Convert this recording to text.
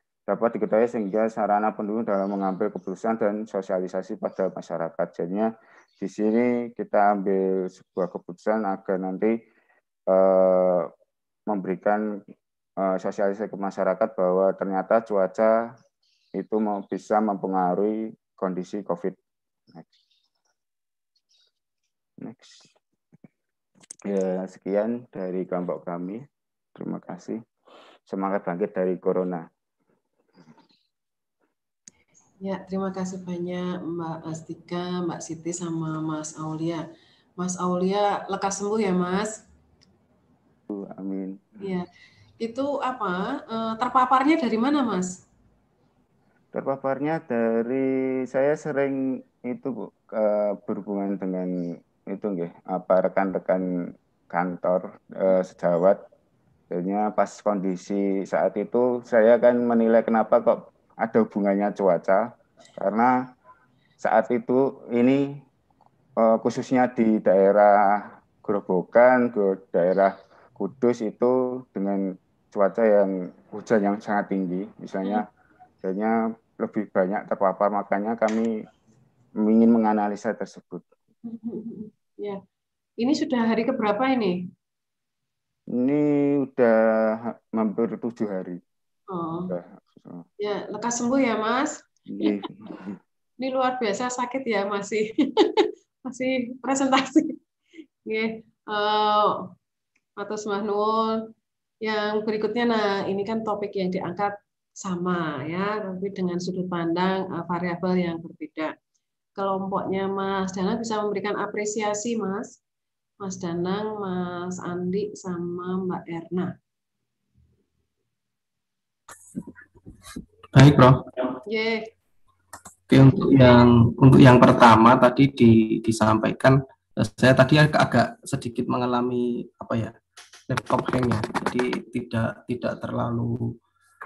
dapat diketahui sehingga sarana pendukung dalam mengambil keputusan dan sosialisasi pada masyarakat. Jadinya di sini kita ambil sebuah keputusan agar nanti eh, memberikan eh, sosialisasi ke masyarakat bahwa ternyata cuaca itu bisa mempengaruhi kondisi COVID. Next. Next. Ya, sekian dari kelompok kami. Terima kasih. Semangat bangkit dari Corona. Ya, terima kasih banyak Mbak Astika, Mbak Siti, sama Mas Aulia. Mas Aulia lekas sembuh ya, Mas. Amin. Ya, itu apa? Eh, terpaparnya dari mana, Mas? Terpaparnya dari saya sering itu Bu, berhubungan dengan itu nggih, apa rekan-rekan kantor eh, sejawat. Jadinya pas kondisi saat itu saya kan menilai kenapa kok ada hubungannya cuaca karena saat itu ini eh, khususnya di daerah Gerobokan, ke daerah Kudus itu dengan cuaca yang hujan yang sangat tinggi, misalnya, jadinya lebih banyak terpapar, makanya kami ingin menganalisa tersebut. Ya, ini sudah hari keberapa ini? Ini udah hampir tujuh hari. Oh. Udah Ya, lekas sembuh ya, Mas. Iya. Ini luar biasa sakit ya masih masih presentasi. Oke, uh, atas Mahnul. Yang berikutnya, nah ini kan topik yang diangkat sama ya, tapi dengan sudut pandang uh, variabel yang berbeda. Kelompoknya Mas Danang bisa memberikan apresiasi, Mas. Mas Danang, Mas Andi, sama Mbak Erna. Baik, Bro. Yeah. Oke, untuk yang untuk yang pertama tadi di, disampaikan eh, saya tadi agak, agak sedikit mengalami apa ya laptop hang ya, jadi tidak tidak terlalu